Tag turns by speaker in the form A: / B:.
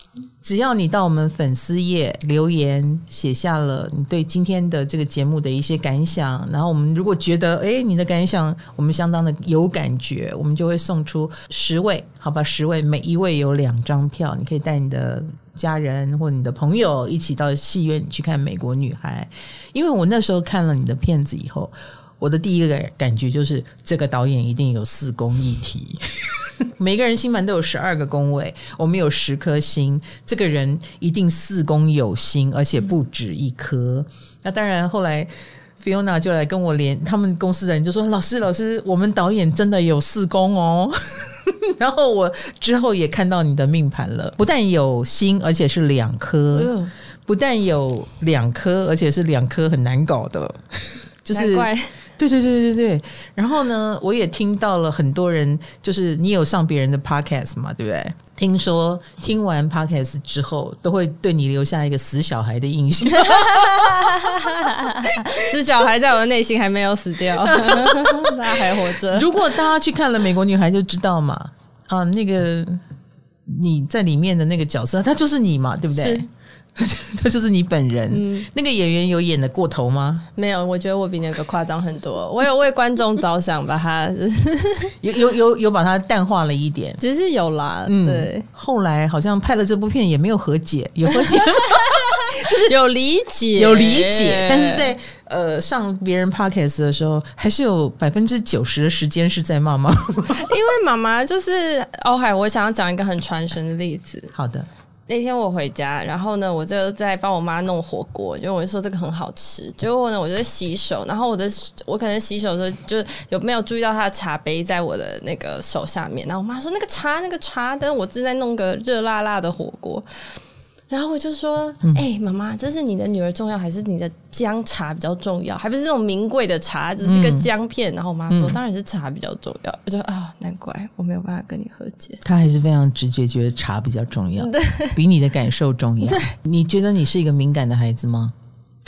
A: 只要你到我们粉丝页留言，写下了你对今天的这个节目的一些感想，然后我们如果觉得诶你的感想我们相当的有感觉，我们就会送出十位，好吧？十位，每一位有两张票，你可以带你的家人或你的朋友一起到戏院去看《美国女孩》，因为我那时候看了你的片子以后。我的第一个感感觉就是，这个导演一定有四宫一体。每个人星盘都有十二个宫位，我们有十颗星，这个人一定四宫有星，而且不止一颗。嗯、那当然，后来 Fiona 就来跟我连，他们公司的人就说：“老师，老师，我们导演真的有四宫哦。”然后我之后也看到你的命盘了，不但有星，而且是两颗；嗯、不但有两颗，而且是两颗很难搞的，就是。对对对对对，然后呢，我也听到了很多人，就是你有上别人的 podcast 嘛，对不对？听说听完 podcast 之后，都会对你留下一个死小孩的印象。
B: 死小孩在我的内心还没有死掉，他还活着。
A: 如果大家去看了《美国女孩》，就知道嘛，啊，那个你在里面的那个角色，他就是你嘛，对不对？他就是你本人。嗯，那个演员有演的过头吗？
B: 没有，我觉得我比那个夸张很多。我有为观众着想，把他
A: 有有有有把它淡化了一点。
B: 只是有啦，嗯，对。
A: 后来好像拍了这部片也没有和解，有和解，
B: 就是有理解，
A: 有理解。但是在呃上别人 podcast 的时候，还是有百分之九十的时间是在骂妈妈。
B: 因为妈妈就是欧海，我想要讲一个很传神的例子。
A: 好的。
B: 那天我回家，然后呢，我就在帮我妈弄火锅，因为我就说这个很好吃。结果呢，我就在洗手，然后我的我可能洗手的时候就有没有注意到他的茶杯在我的那个手下面，然后我妈说那个茶那个茶，但是我正在弄个热辣辣的火锅。然后我就说：“哎、欸，妈妈，这是你的女儿重要，还是你的姜茶比较重要？还不是这种名贵的茶，只是个姜片。嗯”然后我妈说：“当然是茶比较重要。”我就啊，难怪我没有办法跟你和解。
A: 她还是非常直觉，觉得茶比较重要，对，比你的感受重要。你觉得你是一个敏感的孩子吗？